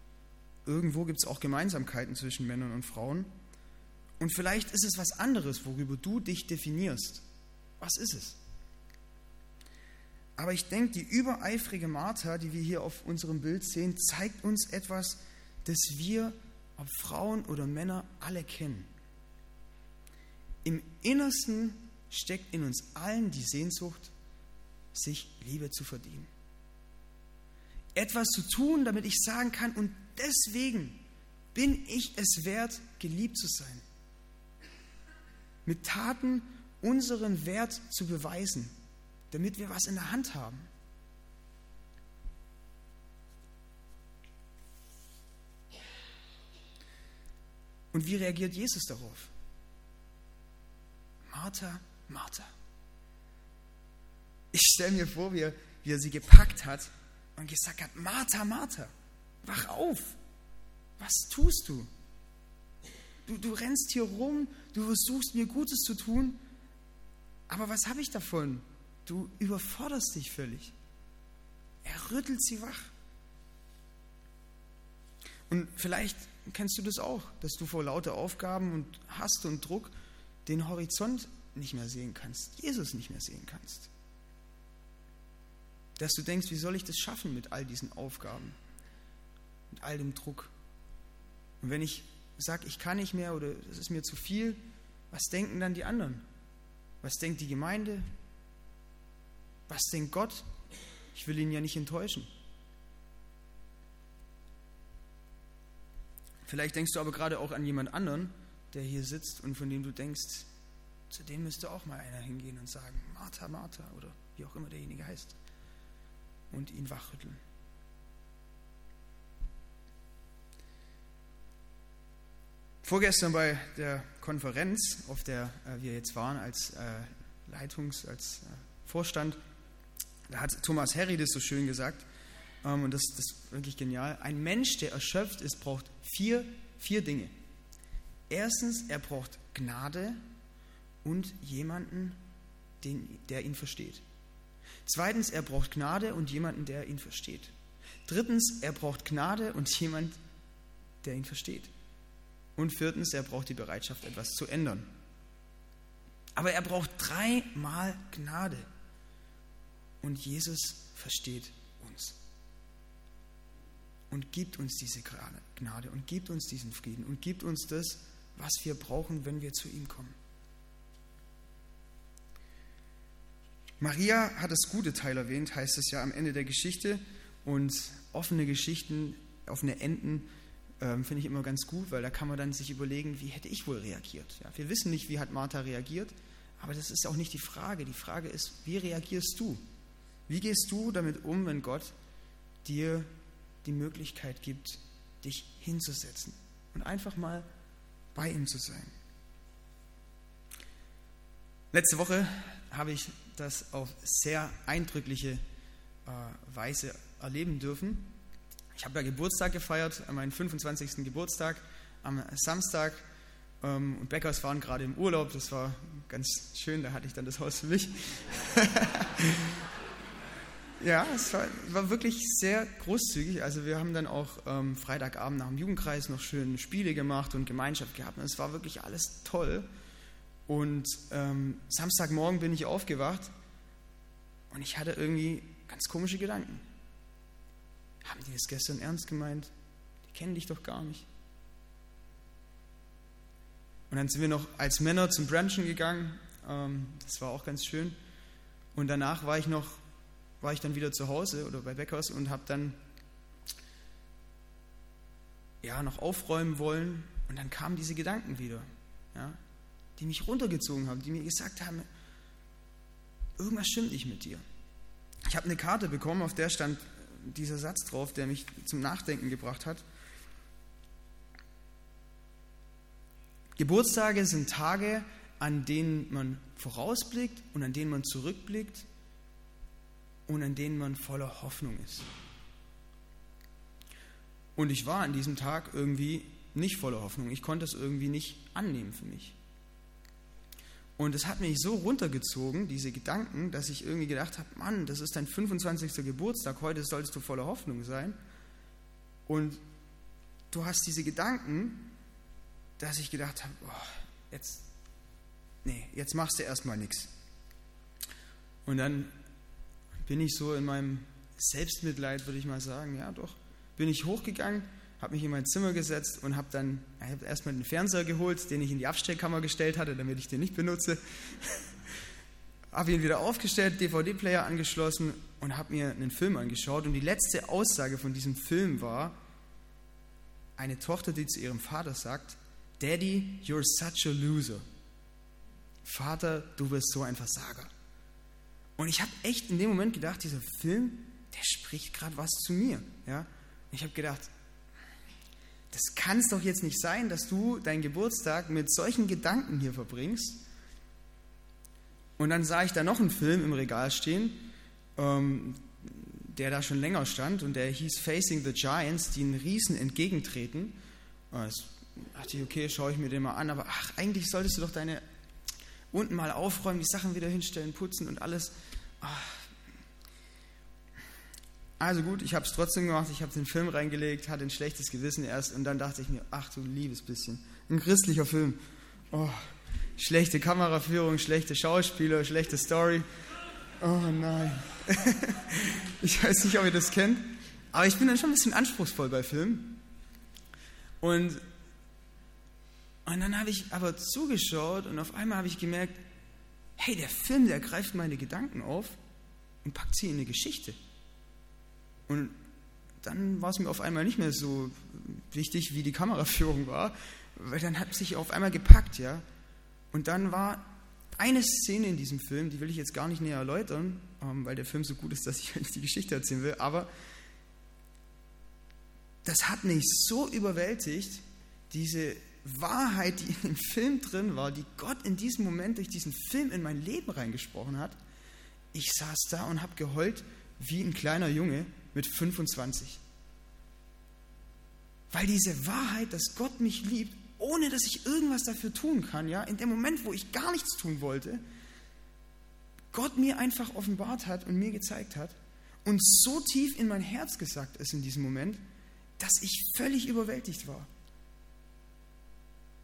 irgendwo gibt es auch Gemeinsamkeiten zwischen Männern und Frauen. Und vielleicht ist es was anderes, worüber du dich definierst. Was ist es? Aber ich denke, die übereifrige Martha, die wir hier auf unserem Bild sehen, zeigt uns etwas, das wir, ob Frauen oder Männer, alle kennen. Im Innersten steckt in uns allen die Sehnsucht, sich Liebe zu verdienen. Etwas zu tun, damit ich sagen kann, und deswegen bin ich es wert, geliebt zu sein. Mit Taten unseren Wert zu beweisen, damit wir was in der Hand haben. Und wie reagiert Jesus darauf? Martha, Martha. Ich stelle mir vor, wie er, wie er sie gepackt hat und gesagt hat, Martha, Martha, wach auf. Was tust du? Du, du rennst hier rum, du versuchst mir Gutes zu tun, aber was habe ich davon? Du überforderst dich völlig. Er rüttelt sie wach. Und vielleicht kennst du das auch, dass du vor lauter Aufgaben und Hast und Druck den Horizont nicht mehr sehen kannst, Jesus nicht mehr sehen kannst. Dass du denkst, wie soll ich das schaffen mit all diesen Aufgaben, mit all dem Druck? Und wenn ich sage, ich kann nicht mehr oder es ist mir zu viel, was denken dann die anderen? Was denkt die Gemeinde? Was denkt Gott? Ich will ihn ja nicht enttäuschen. Vielleicht denkst du aber gerade auch an jemand anderen, der hier sitzt und von dem du denkst, zu dem müsste auch mal einer hingehen und sagen, Martha, Martha oder wie auch immer derjenige heißt und ihn wachrütteln. Vorgestern bei der Konferenz, auf der äh, wir jetzt waren als äh, Leitungs-, als äh, Vorstand, da hat Thomas Harry das so schön gesagt, ähm, und das, das ist wirklich genial. Ein Mensch, der erschöpft ist, braucht vier, vier Dinge. Erstens, er braucht Gnade, und jemanden, den, der ihn versteht. Zweitens, er braucht Gnade und jemanden, der ihn versteht. Drittens, er braucht Gnade und jemand, der ihn versteht. Und viertens, er braucht die Bereitschaft, etwas zu ändern. Aber er braucht dreimal Gnade. Und Jesus versteht uns. Und gibt uns diese Gnade und gibt uns diesen Frieden und gibt uns das, was wir brauchen, wenn wir zu ihm kommen. Maria hat das gute Teil erwähnt, heißt es ja am Ende der Geschichte. Und offene Geschichten, offene Enden ähm, finde ich immer ganz gut, weil da kann man dann sich überlegen, wie hätte ich wohl reagiert. Ja, wir wissen nicht, wie hat Martha reagiert, aber das ist auch nicht die Frage. Die Frage ist, wie reagierst du? Wie gehst du damit um, wenn Gott dir die Möglichkeit gibt, dich hinzusetzen und einfach mal bei ihm zu sein? Letzte Woche habe ich das auf sehr eindrückliche äh, Weise erleben dürfen. Ich habe ja Geburtstag gefeiert, meinen 25. Geburtstag am Samstag. Ähm, und Bäckers waren gerade im Urlaub, das war ganz schön, da hatte ich dann das Haus für mich. ja, es war, war, wirklich sehr großzügig. Also wir haben dann auch ähm, Freitagabend nach dem Jugendkreis noch schöne Spiele gemacht und Gemeinschaft gehabt. Und es war wirklich alles toll. Und ähm, Samstagmorgen bin ich aufgewacht und ich hatte irgendwie ganz komische Gedanken. Haben die das gestern ernst gemeint? Die kennen dich doch gar nicht. Und dann sind wir noch als Männer zum Brunchen gegangen. Ähm, das war auch ganz schön. Und danach war ich noch, war ich dann wieder zu Hause oder bei Beckers und habe dann ja noch aufräumen wollen. Und dann kamen diese Gedanken wieder. Ja, die mich runtergezogen haben, die mir gesagt haben, irgendwas stimmt nicht mit dir. Ich habe eine Karte bekommen, auf der stand dieser Satz drauf, der mich zum Nachdenken gebracht hat. Geburtstage sind Tage, an denen man vorausblickt und an denen man zurückblickt und an denen man voller Hoffnung ist. Und ich war an diesem Tag irgendwie nicht voller Hoffnung. Ich konnte es irgendwie nicht annehmen für mich. Und es hat mich so runtergezogen, diese Gedanken, dass ich irgendwie gedacht habe, Mann, das ist dein 25. Geburtstag, heute solltest du voller Hoffnung sein. Und du hast diese Gedanken, dass ich gedacht habe, oh, jetzt, nee, jetzt machst du erstmal nichts. Und dann bin ich so in meinem Selbstmitleid, würde ich mal sagen, ja doch, bin ich hochgegangen habe mich in mein Zimmer gesetzt und habe dann hab erstmal den Fernseher geholt, den ich in die Abstellkammer gestellt hatte, damit ich den nicht benutze. habe ihn wieder aufgestellt, DVD-Player angeschlossen und habe mir einen Film angeschaut. Und die letzte Aussage von diesem Film war, eine Tochter, die zu ihrem Vater sagt, Daddy, you're such a loser. Vater, du bist so ein Versager. Und ich habe echt in dem Moment gedacht, dieser Film, der spricht gerade was zu mir. Ja? Ich habe gedacht, das kann es doch jetzt nicht sein, dass du deinen Geburtstag mit solchen Gedanken hier verbringst. Und dann sah ich da noch einen Film im Regal stehen, ähm, der da schon länger stand und der hieß Facing the Giants, die einen Riesen entgegentreten. Da dachte ich, okay, schaue ich mir den mal an, aber ach, eigentlich solltest du doch deine unten mal aufräumen, die Sachen wieder hinstellen, putzen und alles. Ach, also gut, ich habe es trotzdem gemacht, ich habe den Film reingelegt, hatte ein schlechtes Gewissen erst und dann dachte ich mir, ach du liebes bisschen, ein christlicher Film. Oh, schlechte Kameraführung, schlechte Schauspieler, schlechte Story. Oh nein. ich weiß nicht, ob ihr das kennt, aber ich bin dann schon ein bisschen anspruchsvoll bei Filmen. Und, und dann habe ich aber zugeschaut und auf einmal habe ich gemerkt, hey, der Film, der greift meine Gedanken auf und packt sie in eine Geschichte. Und dann war es mir auf einmal nicht mehr so wichtig, wie die Kameraführung war, weil dann hat sich auf einmal gepackt, ja. Und dann war eine Szene in diesem Film, die will ich jetzt gar nicht näher erläutern, ähm, weil der Film so gut ist, dass ich nicht die Geschichte erzählen will, aber das hat mich so überwältigt, diese Wahrheit, die in dem Film drin war, die Gott in diesem Moment durch diesen Film in mein Leben reingesprochen hat. Ich saß da und habe geheult wie ein kleiner Junge, mit 25. Weil diese Wahrheit, dass Gott mich liebt, ohne dass ich irgendwas dafür tun kann, ja, in dem Moment, wo ich gar nichts tun wollte, Gott mir einfach offenbart hat und mir gezeigt hat und so tief in mein Herz gesagt ist in diesem Moment, dass ich völlig überwältigt war.